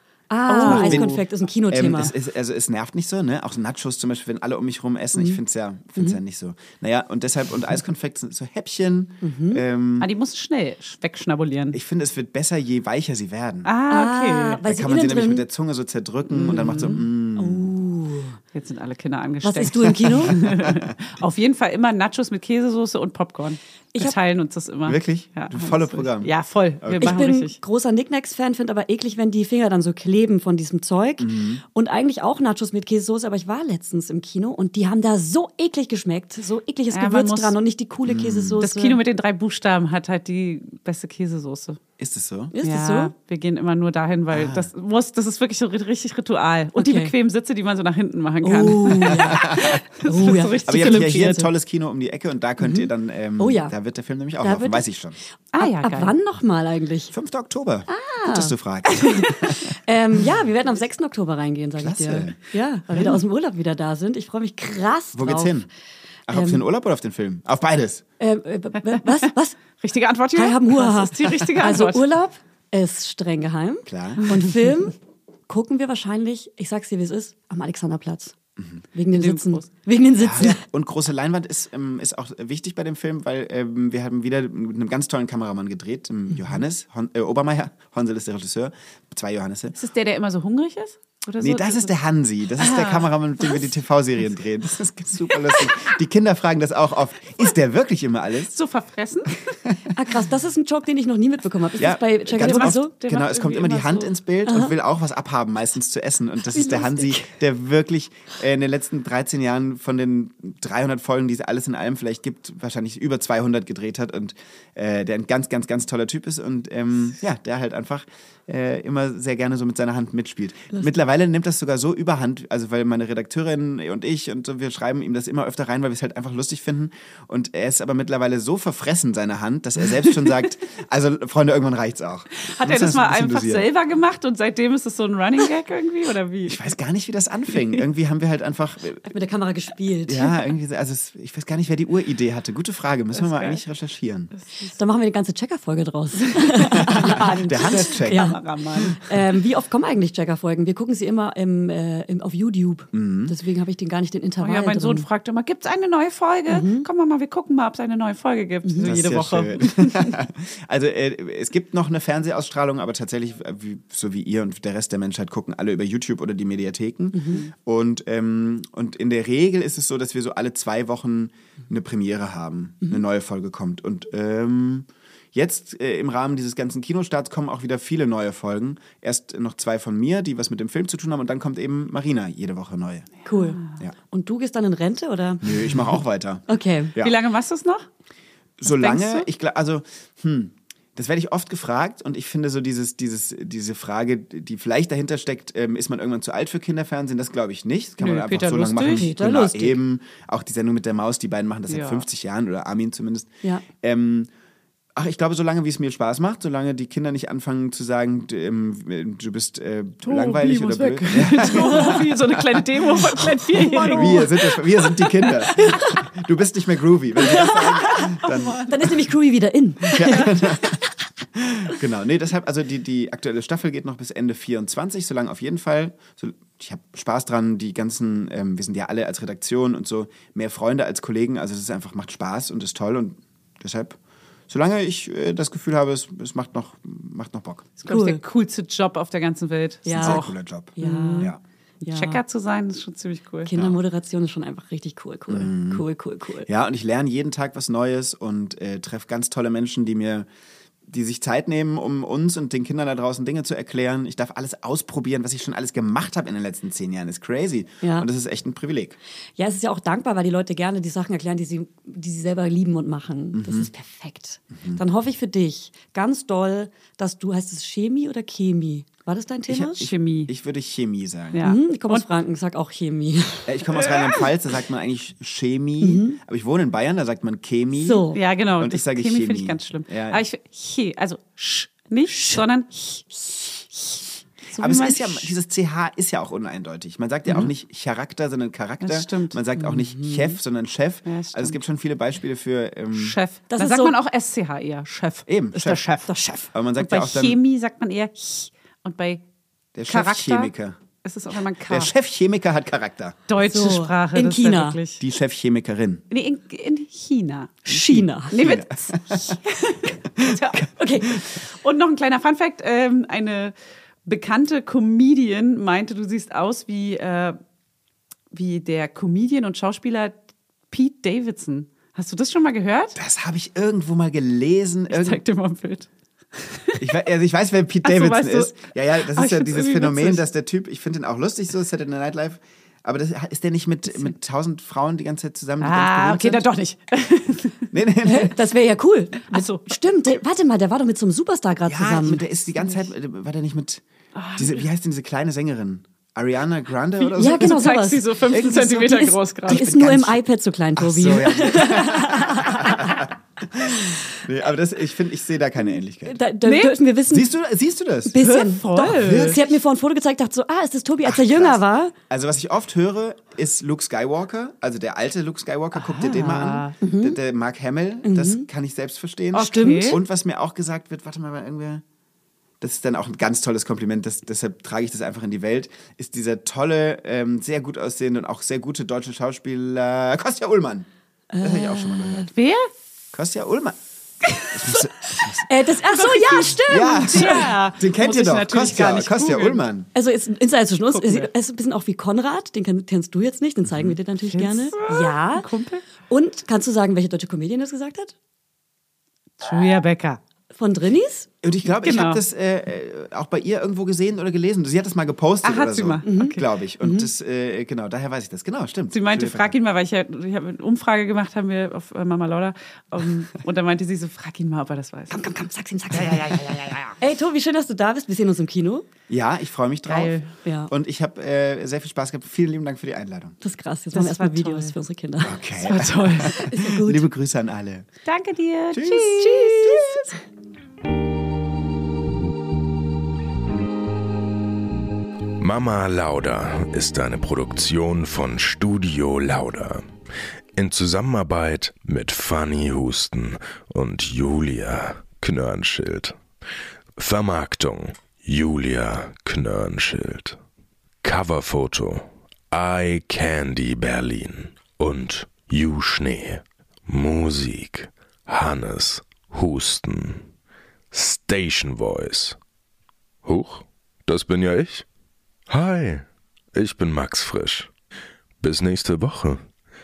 Oh. Eiskonfekt ist ein Ähm, Kinothema. es, ist, also es nervt nicht so, ne? Auch Nachos zum Beispiel, wenn alle um mich rum essen, Mhm. ich finde es ja, find's ja nicht so. Naja, und deshalb, und Eiskonfekt sind so Häppchen. Mhm. Ähm, Ah, die muss schnell sch- wegschnabulieren. ich finde, es wird besser, je weicher sie werden. ah, okay. weil da sie kann man sie innen nämlich mit drin. Mhm. der Zunge so zerdrücken und dann macht so, mm, Jetzt sind alle Kinder Was angesteckt. isst du im Kino? Auf jeden Fall immer Nachos mit Käsesoße und Popcorn. Ich Wir hab- teilen uns das immer. Wirklich? Ja, Du haben volle das durch. Programm. Ja, voll. Wir Ich machen bin richtig. großer Knickknacks-Fan, finde aber eklig, wenn die Finger dann so kleben von diesem Zeug. Mhm. Und eigentlich auch Nachos mit Käsesoße, aber ich war letztens im Kino und die haben da so eklig geschmeckt. So ekliges Ja, man Gewürz muss- Mhm. dran und nicht die coole Käsesoße. Das Kino mit den drei Buchstaben hat halt die beste Käsesoße. Ist es so? Ist ja, Oh, das so? wir gehen immer nur dahin, weil Ah. das muss, das ist wirklich so ri- richtig Ritual. Und die Okay. bequemen Sitze, die man so nach hinten machen kann. Oh, ja. Das Oh, ist ja. so richtig Aber ihr habt ja gelübscht. hier ein tolles Kino um die Ecke und da könnt ihr dann, ähm, Oh ja. da wird der Film nämlich auch Da laufen, wird- weiß ich schon. Ah ja, Ab geil. wann nochmal eigentlich? 5. Oktober. Ah. Gut, dass du fragst. Ähm, ja, wir werden am 6. Oktober reingehen, sage ich Klasse. dir. Ja, weil wir da aus dem Urlaub wieder da sind. Ich freue mich krass Wo drauf. geht's hin? Ach, auf den Urlaub oder auf den Film? Auf beides. Ähm, äh, b- b- was? Was? Richtige Antwort, Hi, Julia? haben Hurra. Das ist die richtige Also Antwort. Urlaub ist streng geheim. Klar. Und Film gucken wir wahrscheinlich, ich sag's dir, wie es ist, am Alexanderplatz. Wegen den Mhm. dem Sitzen. Groß- Wegen den Sitzen. Und große Leinwand ist, ähm, ist auch wichtig bei dem Film, weil ähm, wir haben wieder mit einem ganz tollen Kameramann gedreht, Mhm. dem Johannes Hon äh, Obermeier. Honsel ist der Regisseur. Zwei Johannese. Ist es der, der immer so hungrig ist? Oder Nee, so? äh, Ah. das ist der Hansi. Das ist der Kameramann, mit dem wir die TV-Serien drehen. Das genau ist super lustig. Die Kinder fragen das auch oft. Ist der wirklich immer alles? so verfressen. Ah, krass, das ist ein Joke, den ich noch nie mitbekommen habe. Ist das bei Check ganz It Out oft, so? Der genau, macht es kommt immer irgendwie die immer Hand so. ins Bild und will auch was abhaben, meistens zu essen. Und das ist der Hansi, der wirklich äh, in den letzten 13 Jahren von den 300 Folgen, die es alles in allem vielleicht gibt, wahrscheinlich über 200 gedreht hat und äh, der ein ganz, ganz, ganz toller Typ ist und ähm, ja, der halt einfach äh, immer sehr gerne so mit seiner Hand mitspielt. Mittlerweile nimmt das sogar so überhand, also weil meine Redakteurin und ich und so, wir schreiben ihm das immer öfter rein, weil wir es halt einfach lustig finden. Und er ist aber mittlerweile so verfressen, seine Hand, dass er selbst schon sagt, also Freunde, irgendwann reicht's auch. Hat Muss er das ein mal bisschen einfach dosieren. selber gemacht und seitdem ist es so ein Running Gag irgendwie? Oder wie? Ich weiß gar nicht, wie das anfing. Irgendwie haben wir halt einfach. Hat mit der Kamera gespielt. Ja, irgendwie, so- also es- ich weiß gar nicht, wer die Uridee hatte. Gute Frage, müssen wir mal geil. eigentlich recherchieren. Da machen wir eine ganze Checker-Folge draus. Der Handcheck. Ja. Kameramann. ähm, wie oft kommen eigentlich Checker-Folgen? Wir gucken sie immer im, äh, im, auf YouTube. Deswegen habe ich den gar nicht den Mhm. Oh Intervall. ja, mein drin. Sohn fragt immer, gibt es eine neue Folge? Komm mal, wir gucken mal, ob es eine neue Folge gibt. So Mhm. Das ist jede ja Woche. schön. also äh, es gibt noch eine Fernsehausstrahlung, aber tatsächlich, äh, wie, so wie ihr und der Rest der Menschheit gucken alle über YouTube oder die Mediatheken. Mhm. Und, ähm, und in der Regel ist es so, dass wir so alle zwei Wochen eine Premiere haben, Mhm. eine neue Folge kommt. Und ähm, jetzt äh, im Rahmen dieses ganzen Kinostarts kommen auch wieder viele neue Folgen. Erst noch zwei von mir, die was mit dem Film zu tun haben, und dann kommt eben Marina jede Woche neue. Cool. Ah. Ja. Und du gehst dann in Rente oder? Nö, ich mache auch weiter. Okay. Ja. Wie lange machst du es noch? denkst Solange, du? ich glaube, also, hm, das werde ich oft gefragt und ich finde so dieses, dieses, diese Frage, die vielleicht dahinter steckt, ähm, ist man irgendwann zu alt für Kinderfernsehen? Das glaube ich nicht. Das kann Nö, man einfach Peter so lange machen. Lustig. Peter genau, Lustig. eben. Auch die Sendung mit der Maus, die beiden machen das Ja. seit 50 Jahren oder Armin zumindest. Ja. Ähm, Ach, ich glaube, solange wie es mir Spaß macht, solange die Kinder nicht anfangen zu sagen, d- ähm, du bist äh, langweilig oder muss blöd. weg. Wie so eine kleine Demo von kleinen Vierjährigen. Wir sind, das, wir sind die Kinder. Du bist nicht mehr groovy. Wenn sie das sagen, dann, Dann ist nämlich Crewy wieder in. Genau, nee, deshalb, also die, die aktuelle Staffel geht noch bis Ende 24, solange auf jeden Fall. So, ich habe Spaß dran, die ganzen, ähm, wir sind ja alle als Redaktion und so mehr Freunde als Kollegen, also das ist einfach, macht Spaß und ist toll und deshalb, solange ich äh, das Gefühl habe, es, es macht, noch, macht noch Bock. Das ist, glaube Cool. ich, der coolste Job auf der ganzen Welt. Ja. Ein sehr Auch. cooler Job. Ja. ja. Ja. Checker zu sein, ist schon ziemlich cool. Kindermoderation ist schon einfach richtig cool, cool, Mhm. cool, cool, cool. Ja, und ich lerne jeden Tag was Neues und äh, treffe ganz tolle Menschen, die mir, die sich Zeit nehmen, um uns und den Kindern da draußen Dinge zu erklären. Ich darf alles ausprobieren, was ich schon alles gemacht habe in den letzten zehn Jahren. Ist crazy. Ja. Und das ist echt ein Privileg. Ja, es ist ja auch dankbar, weil die Leute gerne die Sachen erklären, die sie, die sie selber lieben und machen. Das Mhm. ist perfekt. Dann hoffe ich für dich ganz doll, dass du, heißt es Chemie oder Chemie? War das dein Thema? ich- Chemie. Ich Mhm. würde Chemie sagen. Ja. Hm, ich komme aus Franken, sag auch Chemie. Äh, Ich komme aus Rheinland-Pfalz, da sagt man eigentlich Chemie. Aber ich wohne in Bayern, da sagt man Chemie. So. Mhm. Ja, genau. Und ich Das sage Chemie Chemie. finde ich ganz schlimm. Ja, Aber ja. ich, he, also sch, nicht, sondern ch. So Aber wie es man ist ja, sch- dieses CH ist ja auch uneindeutig. Man sagt ja auch nicht Charakter, sondern Charakter. Mhm. Das stimmt. Mhm. Man sagt auch nicht Chef, sondern Chef. Ja, das also es stimmt. gibt schon viele Beispiele für. Ähm, Chef. Das da ist sagt so- man auch SCH eher. E Chef. Eben, Chef. Ist der Chef. Der Chef. aber man Und sagt bei ja auch dann. Chemie sagt man eher ch. Und bei Der Chefchemiker. Charakter ist es auch immer ein K. Der Chefchemiker hat Charakter. Deutsche So, Sprache. in das ist ja China. wirklich- Die Chefchemikerin. Nee, in, in China. China. Nee, mit Tja. Okay. Und noch ein kleiner Funfact: ähm, Eine bekannte Comedian meinte, du siehst aus wie, äh, wie der Comedian und Schauspieler Pete Davidson. Hast du das schon mal gehört? Das habe ich irgendwo mal gelesen. Ich irgend- zeig dir mal ein Bild. Ich, wei- also ich weiß, wer Pete Ach so, Davidson weißt du. ist. Ja, ja, das Ah, ist ich ja find's dieses irgendwie Phänomen, witzig. dass der Typ, ich finde ihn auch lustig, so Saturday Night Live, aber das, ist der nicht mit, mit tausend Frauen die ganze Zeit zusammen? Die Ah, ganz okay, berühmt dann doch nicht. sind? Nee, nee, nee. Das wäre ja cool. Ach so. Stimmt, der, warte mal, der war doch mit so einem Superstar gerade Ja, zusammen. mit der ist die ganze Zeit, war der nicht mit, Ah, diese, wie heißt denn diese kleine Sängerin? Ariana Grande oder so? Ja, genau du zeigst sowas. sie so 15 Irgendwie so, Zentimeter die ist, groß gerade. Die Ich ist bin nur im ganz- iPad so klein, Tobi. So, ja. nee, aber das, ich finde, ich sehe da keine Ähnlichkeit. Da, da Nee. dürfen wir wissen, Siehst du, siehst du das? bisschen. Voll. Doch. Sie hat mir vorhin ein Foto gezeigt, dachte so, ah, ist das Tobi, als er jünger war? Also was ich oft höre, ist Luke Skywalker, also der alte Luke Skywalker, guck dir den Ah. mal an. Der, der Mark Hamill, das kann ich selbst verstehen. Okay. Mhm. Oh, Stimmt. Und was mir auch gesagt wird, warte mal, irgendwer, das ist dann auch ein ganz tolles Kompliment, das, deshalb trage ich das einfach in die Welt, ist dieser tolle, ähm, sehr gut aussehende und auch sehr gute deutsche Schauspieler Kostja Ullmann. Das habe ich auch schon mal gehört. Wer? Kostja Ullmann. Äh, das, ach so, ja, stimmt. Ja, Ja. den kennt Muss ihr ich doch. natürlich gar Kostja, nicht Kostja googeln. Ullmann. Also ist ein Insider zwischen uns. Gucken Er wir. sieht- er ist ein bisschen auch wie Konrad, den kenn- kennst du jetzt nicht, den zeigen wir dir natürlich gerne. Kennst Ja. Kumpel? Und kannst du sagen, welche deutsche Comedian das gesagt hat? Julia Becker. Von Drinnies? Und ich glaube, ich Genau. habe das äh, äh, auch bei ihr irgendwo gesehen oder gelesen. Sie hat das mal gepostet Ach, hat oder sie so, mal. Mhm. glaube ich. Und das, äh, genau, daher weiß ich das. Genau, stimmt. Sie meinte, Julia frag Becker. ihn mal, weil ich, ja, ich habe eine Umfrage gemacht, haben wir auf äh, Mama Lauda. Um, und dann meinte sie so, frag ihn mal, ob er das weiß. Komm, komm, komm, sag's ihm, sag's ihm. Ja, ja, ja, ja, ja, ja. Ey, Tobi, schön, dass du da bist. Wir sehen uns im Kino. Ja, ich freue mich drauf. Geil. Ja. Und ich habe äh, sehr viel Spaß gehabt. Vielen lieben Dank für die Einladung. Das ist krass. Jetzt Das machen wir erstmal war Videos toll. für unsere Kinder. Okay. Das war toll. Ist ja gut. Liebe Grüße an alle. Danke dir. Tschüss. Tschüss. Mama Lauda ist eine Produktion von Studio Lauda. In Zusammenarbeit mit Fanny Husten und Julia Knörnschild. Vermarktung Julia Knörnschild. Coverfoto Eye Candy Berlin und You Schnee. Musik Hannes Husten. Station Voice. Huch, das bin ja ich. Hi, ich bin Max Frisch. Bis nächste Woche,